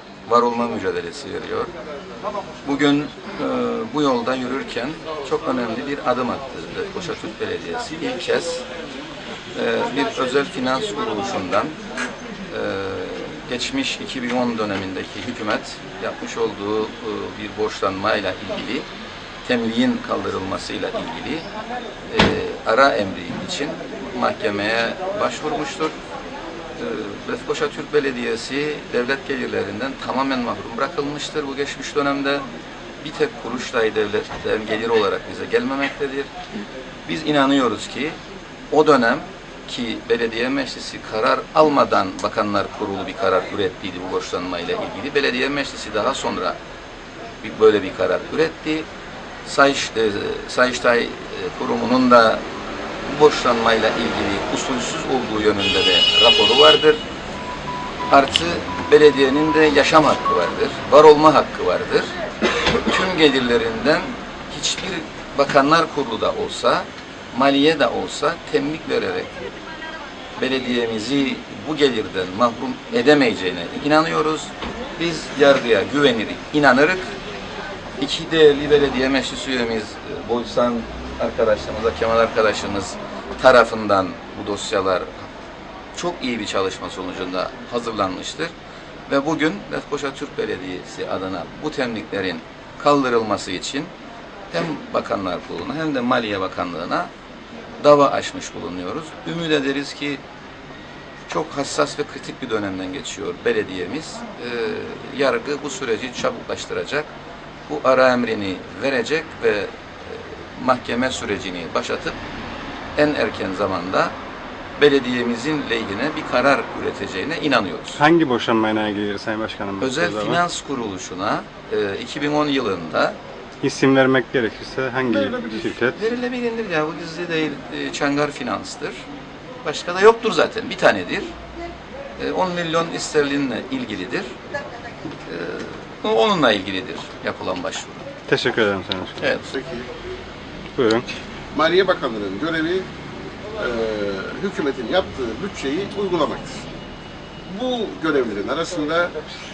Var olma mücadelesi veriyor. Bugün e, bu yolda yürürken çok önemli bir adım attı Lefkoşa Türk Belediyesi. İlk kez e, bir özel finans kuruluşundan e, geçmiş 2010 dönemindeki hükümet yapmış olduğu e, bir borçlanmayla ilgili temliğin kaldırılmasıyla ilgili e, ara emri için mahkemeye başvurmuştur. Lefkoşa Türk Belediyesi devlet gelirlerinden tamamen mahrum bırakılmıştır bu geçmiş dönemde. Bir tek kuruş dahi devletten gelir olarak bize gelmemektedir. Biz inanıyoruz ki o dönem ki belediye meclisi karar almadan bakanlar kurulu bir karar ürettiydi bu borçlanmayla ilgili. Belediye meclisi daha sonra böyle bir karar üretti. Sayış, e, Sayıştay e, kurumunun da borçlanmayla ilgili usulsüz olduğu yönünde de raporu vardır. Artı belediyenin de yaşam hakkı vardır, var olma hakkı vardır. Tüm gelirlerinden hiçbir bakanlar kurulu da olsa, maliye de olsa temlik vererek belediyemizi bu gelirden mahrum edemeyeceğine inanıyoruz. Biz yargıya güveniriz, inanırız. İki değerli belediye meclis üyemiz e, Boysan arkadaşlarımız, Kemal arkadaşımız tarafından bu dosyalar çok iyi bir çalışma sonucunda hazırlanmıştır. Ve bugün Lefkoşa Türk Belediyesi adına bu temliklerin kaldırılması için hem Bakanlar Kurulu'na hem de Maliye Bakanlığı'na dava açmış bulunuyoruz. Ümit ederiz ki çok hassas ve kritik bir dönemden geçiyor belediyemiz. Ee, yargı bu süreci çabuklaştıracak. Bu ara emrini verecek ve mahkeme sürecini başlatıp en erken zamanda belediyemizin lehine bir karar üreteceğine inanıyoruz. Hangi boşanmayla ilgili Sayın Başkanım? Özel? Finans Kuruluşu'na e, 2010 yılında İsim vermek gerekirse hangi Verilebilir. şirket? verilebilir ya bu gizli değil e, Çangar Finans'tır. Başka da yoktur zaten bir tanedir. E, 10 milyon sterlinle ilgilidir. E, onunla ilgilidir yapılan başvuru. Teşekkür ederim Sayın Başkanım. Evet. Peki. Buyurun. Maliye Bakanlığı'nın görevi e, hükümetin yaptığı bütçeyi uygulamaktır. Bu görevlerin arasında